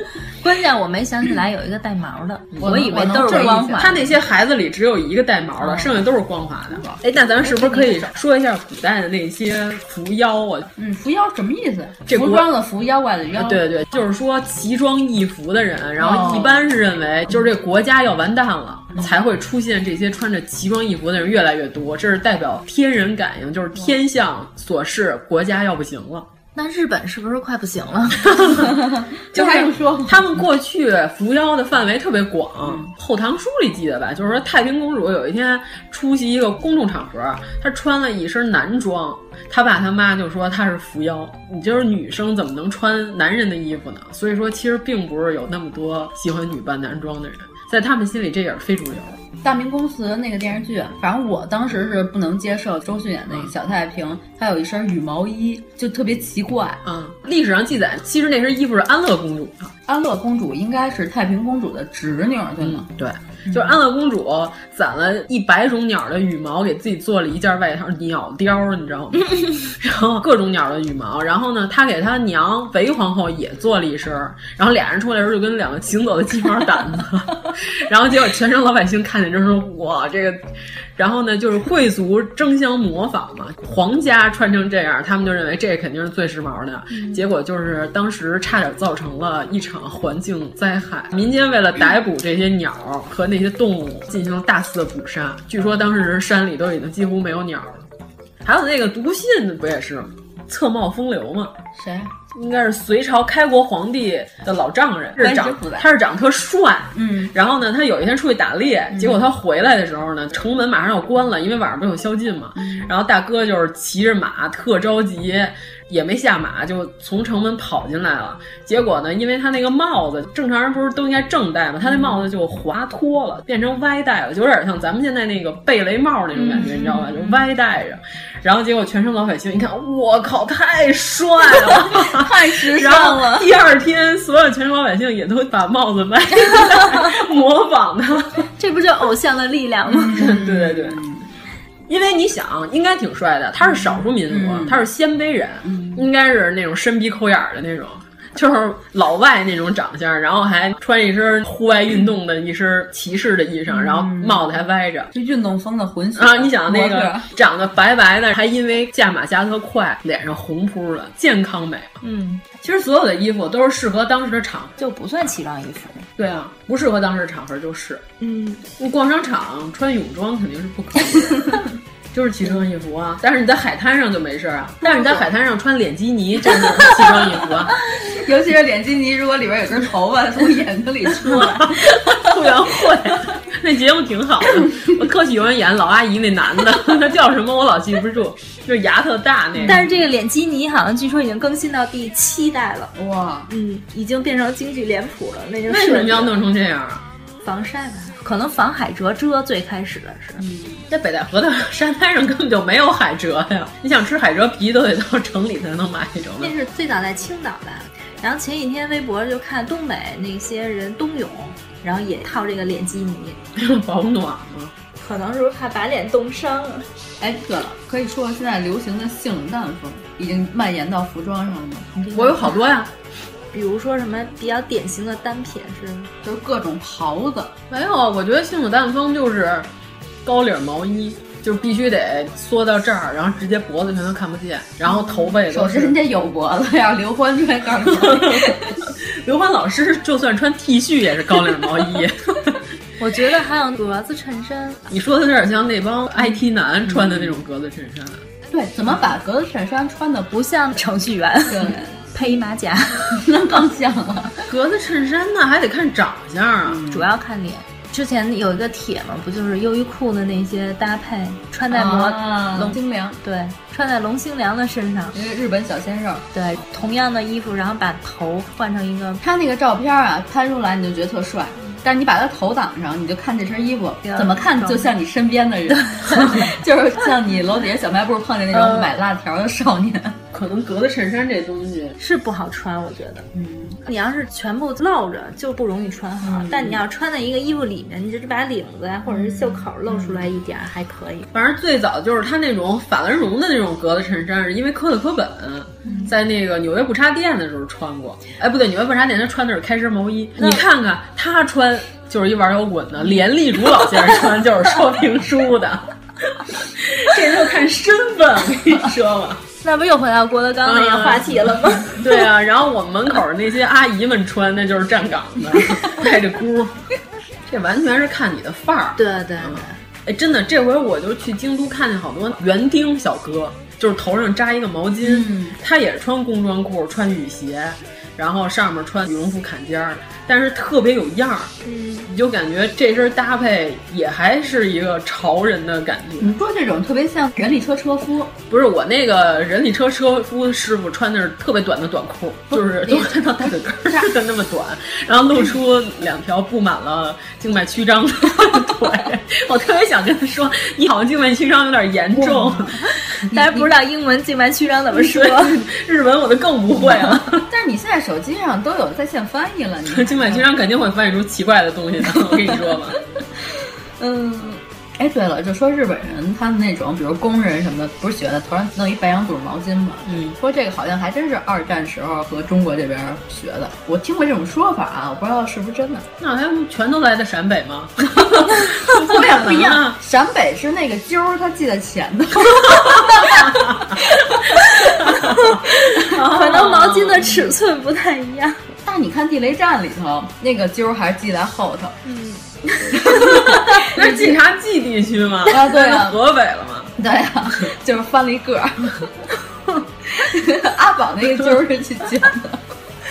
关键我没想起来有一个带毛的，我以为 都是光滑。嗯他那些孩子里只有一个带毛的，剩下都是光滑的。哎，那咱们是不是可以说一下古代的那些扶腰啊？嗯，扶腰什么意思？这服国装的服，妖怪的妖。对对，就是说奇装异服的人，然后哦一般是认为就是这国家要完蛋了，才会出现这些穿着奇装异服的人越来越多，这是代表天人感应，就是天象所示，国家要不行了。那日本是不是快不行了？就是说，嗯他们过去扶妖的范围特别广，后唐书》里记得吧？就是说，太平公主有一天出席一个公众场合，她穿了一身男装，她爸她妈就说她是扶妖，你就是女生怎么能穿男人的衣服呢？所以说，其实并不是有那么多喜欢女扮男装的人，在他们心里这也是非主流。大明宫词》那个电视剧，反正我当时是不能接受周迅演那个小太平，她有一身羽毛衣，就特别奇怪。嗯，历史上记载，其实那身衣服是安乐公主的。安乐公主应该是太平公主的侄女，对吗？对，就是安乐公主攒了一百种鸟的羽毛，给自己做了一件外套，鸟貂，你知道吗？ 然后各种鸟的羽毛，然后呢，她给她娘韦皇后也做了一身，然后俩人出来的时候就跟两个行走的鸡毛掸子， 然后结果全城老百姓看见就说：“哇，这个！”然后呢，就是贵族争相模仿嘛，皇家穿成这样，他们就认为这肯定是最时髦的。嗯结果就是当时差点造成了一场环境灾害，民间为了逮捕这些鸟和那些动物进行了大肆的捕杀，据说当时山里都已经几乎没有鸟了。还有那个笃信不也是侧帽风流嘛？ 谁？应该是隋朝开国皇帝的老丈人，关之是长不在他是长得特帅，嗯，然后呢，他有一天出去打猎，结果他回来的时候呢，城门马上要关了，因为晚上不是有宵禁嘛。然后大哥就是骑着马，特着急，也没下马，就从城门跑进来了。结果呢，因为他那个帽子，正常人不是都应该正戴嘛，他那帽子就滑脱了，变成歪戴了，就有点像咱们现在那个贝雷帽那种感觉，你知道吧？就歪戴着。然后结果全城老百姓一看，我靠，太帅了！ 太时然尚后了。第二天，所有全城老百姓也都把帽子 歪戴，模仿他。这不就偶像的力量吗？对对对，嗯因为你想，应该挺帅的。他是少数民族，他是鲜卑人，应该是那种深鼻抠眼儿的那种。就是老外那种长相，然后还穿一身户外运动的一身骑士的衣裳，然后帽子还歪着，就运动风的混血啊！你想那模个特长得白白的，还因为驾马加特快，脸上红扑的，健康美。嗯，其实所有的衣服都是适合当时的场合，就不算奇装异服。对啊，不适合当时的场合就是。嗯，你逛商场穿泳装肯定是不可以 的，就是奇装异服啊。但是你在海滩上就没事儿啊，但是你在海滩上穿脸基尼，这就是奇装异服 啊。尤其是脸基尼，如果里边有根头发从眼睛里出来，后援会 那节目挺好的，我特喜欢演老阿姨那男的， 他叫什么我老记不住，就是牙特大那个。但是这个脸基尼好像据说已经更新到第七代了。哇，嗯，已经变成京剧脸谱了。那个为什么要弄成这样啊？防晒吧？可能防海蜇蜇最开始的是。在北戴河的沙滩上根本就没有海蜇呀！你想吃海蜇皮都得到城里才能买着呢那。是最早在青岛吧。然后前几天微博就看东北那些人冬泳，然后也套这个脸基尼，保暖吗？可能是不是怕把脸冻伤了？哎，对了，可以说现在流行的性冷淡风已经蔓延到服装上了吗？我有好多呀，比如说什么比较典型的单品是，就是各种袍子，没有，啊我觉得性冷淡风就是高领毛衣，就是必须得缩到这儿，然后直接脖子全都看不见，然后头发也首都先人是。家有脖子呀，刘欢出来告诉你，刘欢老师就算穿 T 恤也是高领毛衣。我觉得还有格子衬衫，你说的有点像那帮 IT 男穿的那种格子衬衫， 对，怎么把格子衬衫穿的不不像程序 员，对，配一马甲， 那更像了？格子衬衫呢还得看长相啊。主要看脸。之前有一个帖嘛，不就是优衣库的那些搭配，穿在模啊龙精良，对，穿在龙星良的身上，一个日本小鲜肉。对，同样的衣服，然后把头换成一个他那个照片啊，拍出来你就觉得特帅，但是你把他头挡上，你就看这身衣服对啊怎么看就像你身边的 人， 就是像你楼底下小卖部碰见那种嗯买辣条的少年。可能格子衬衫这东西是不好穿，我觉得。嗯，你要是全部露着就不容易穿好，但你要穿在一个衣服里面，你就是把领子啊或者是袖口露出来一点儿还可以。反正最早就是他那种法兰绒的那种格子衬衫，是因为科特·科本在那个纽约不插电的时候穿过。哎，不对，纽约不插电他穿的是开衫毛衣。你看看他穿就是一玩摇滚的，连立竹老先生穿就是说评书的。 这就看身份，我跟 你说吧。 那不又回到郭德纲那个话题了吗？对啊，然后我们门口那些阿姨们穿，那就是站岗 的，带着箍儿，这完全是看你的范儿。对对哎，真的，这回我就去京都看见好多园丁小哥，就是头上扎一个毛巾，他也是穿工装裤、穿雨鞋，然后上面穿羽绒服坎肩儿，但是特别有样儿，嗯，你就感觉这身搭配也还是一个潮人的感觉。 你说这种特别像人力车车夫， 不是我那个人力车车夫师傅穿的是特别短的短裤，就是都快到大腿根啊儿的 那么短，然后露出两条布满了静脉曲张的 腿。我特别想跟他说，你好像静脉曲张有点严重，大家不知道英文静脉曲张怎么说，日文我就更不会了。 但是你现在手机上都有在线翻译 了，你静脉曲张肯定会翻译出奇怪的东西的，我跟你说吧。嗯。哎，对了，就说日本人他们那种，比如工人什么的，不是学的头上弄一白羊肚毛巾嘛？嗯，说这个好像还真是二战时候和中国这边学的。我听过这种说法啊，我不知道是不是真的。那他们全都来的陕北 吗？不一样， 不一样。陕北是那个揪儿，他记在前头。可能 毛巾的尺寸不太一样。但你看《地雷战》里头，那个揪儿还是系在后头。嗯。那是晋察冀地区吗？啊，对 啊，河北了吗？对啊，就是翻了一个。 阿宝那个就是去捡的。